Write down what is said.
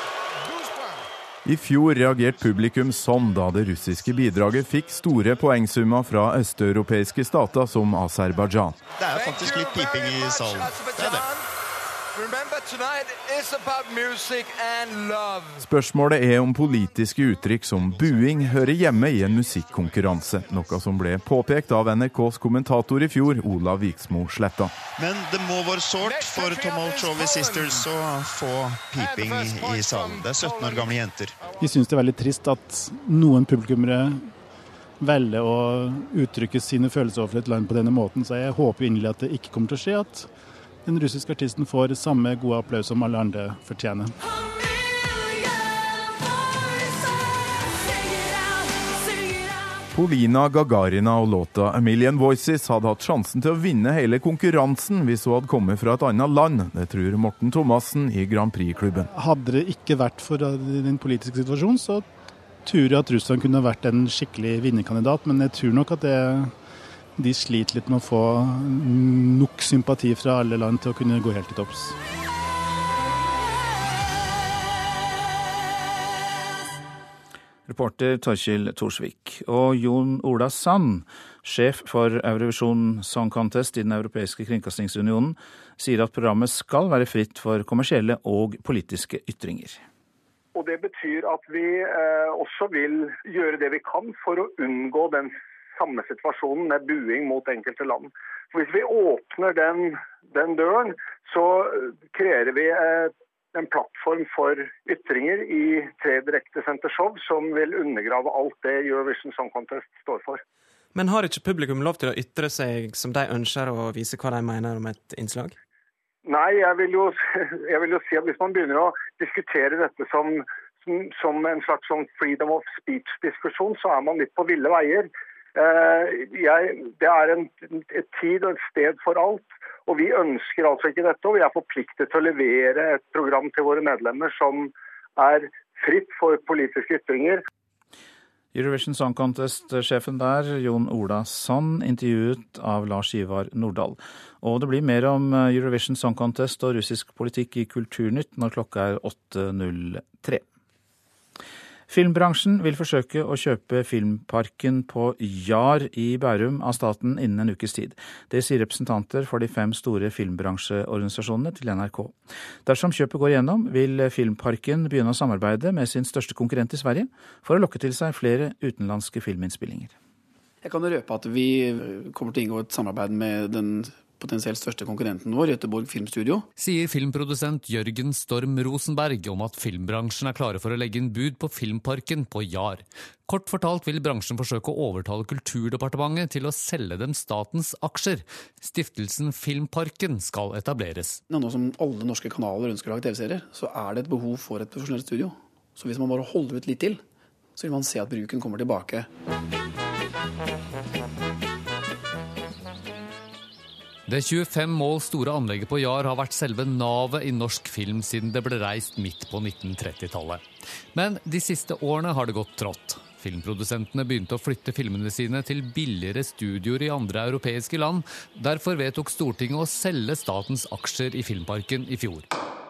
I fjor reagerte publikum sånn da det russiske bidraget fikk store poengsummer fra østeuropeiske stater som Aserbajdsjan. Det er faktisk litt piping i salen. Det er det. Spørsmålet er om politiske uttrykk som buing hører hjemme i en musikkonkurranse, noe som ble påpekt av NRKs kommentator i fjor, Olav Viksmo Sletta. Men det må være sårt for Tomal Trolley Sisters å få piping i salen. Det er 17 år gamle jenter. Vi syns det er veldig trist at noen publikummere velger å uttrykke sine følelser overfor et land på denne måten, så jeg håper inderlig at det ikke kommer til å skje. at den russiske artisten får samme gode applaus som alle andre fortjener. Polina Gagarina og låta 'A Million Voices' hadde hatt sjansen til å vinne hele konkurransen hvis hun hadde kommet fra et annet land. Det tror Morten Thomassen i Grand Prix-klubben. Hadde det ikke vært for den politiske situasjonen, så tror jeg at Russland kunne vært en skikkelig vinnerkandidat. Men jeg tror nok at det, de sliter litt med å få nok sympati fra alle land til å kunne gå helt til topps. Reporter Torkil Thorsvik. Og Jon Ola Sand, sjef for Eurovision Song Contest i Den europeiske kringkastingsunionen, sier at programmet skal være fritt for kommersielle og politiske ytringer. Og Det betyr at vi eh, også vil gjøre det vi kan for å unngå den samme situasjonen med buing mot enkelte land. For Hvis vi åpner den, den døren, så kreerer vi et en plattform for ytringer i tre direktesendte show som vil undergrave alt det Eurovision Song Contest står for. Men har ikke publikum lov til å ytre seg som de ønsker, og vise hva de mener om et innslag? Nei, jeg vil jo, jeg vil jo si at hvis man begynner å diskutere dette som, som, som en slags sånn freedom of speech-diskusjon, så er man litt på ville veier. Eh, jeg, det er en, et tid og et sted for alt. Og Vi ønsker altså ikke dette, og vi er forpliktet til å levere et program til våre medlemmer som er fritt for politiske ytringer. Eurovision Song Contest-sjefen der, Jon Ola Sand, intervjuet av Lars Ivar Nordahl. Og det blir mer om Eurovision Song Contest og russisk politikk i Kulturnytt når klokka er 8.03. Filmbransjen vil forsøke å kjøpe Filmparken på Jar i Bærum av staten innen en ukes tid. Det sier representanter for de fem store filmbransjeorganisasjonene til NRK. Dersom kjøpet går igjennom, vil Filmparken begynne å samarbeide med sin største konkurrent i Sverige, for å lokke til seg flere utenlandske filminnspillinger. Jeg kan røpe at vi kommer til å inngå et samarbeid med den potensielt største konkurrenten vår, Göteborg Filmstudio. Sier filmprodusent Jørgen Storm Rosenberg om at filmbransjen er klare for å legge inn bud på Filmparken på Jar. Kort fortalt vil bransjen forsøke å overtale Kulturdepartementet til å selge dem statens aksjer. Stiftelsen Filmparken skal etableres. Nå som alle norske kanaler ønsker å lage TV-serier, så er det et behov for et profesjonelt studio. Så hvis man bare holder ut litt til, så vil man se at bruken kommer tilbake. Det 25 mål store anlegget på Jar har vært selve navet i norsk film siden det ble reist midt på 1930-tallet. Men de siste årene har det gått trått. Filmprodusentene begynte å flytte filmene sine til billigere studioer i andre europeiske land. Derfor vedtok Stortinget å selge statens aksjer i Filmparken i fjor.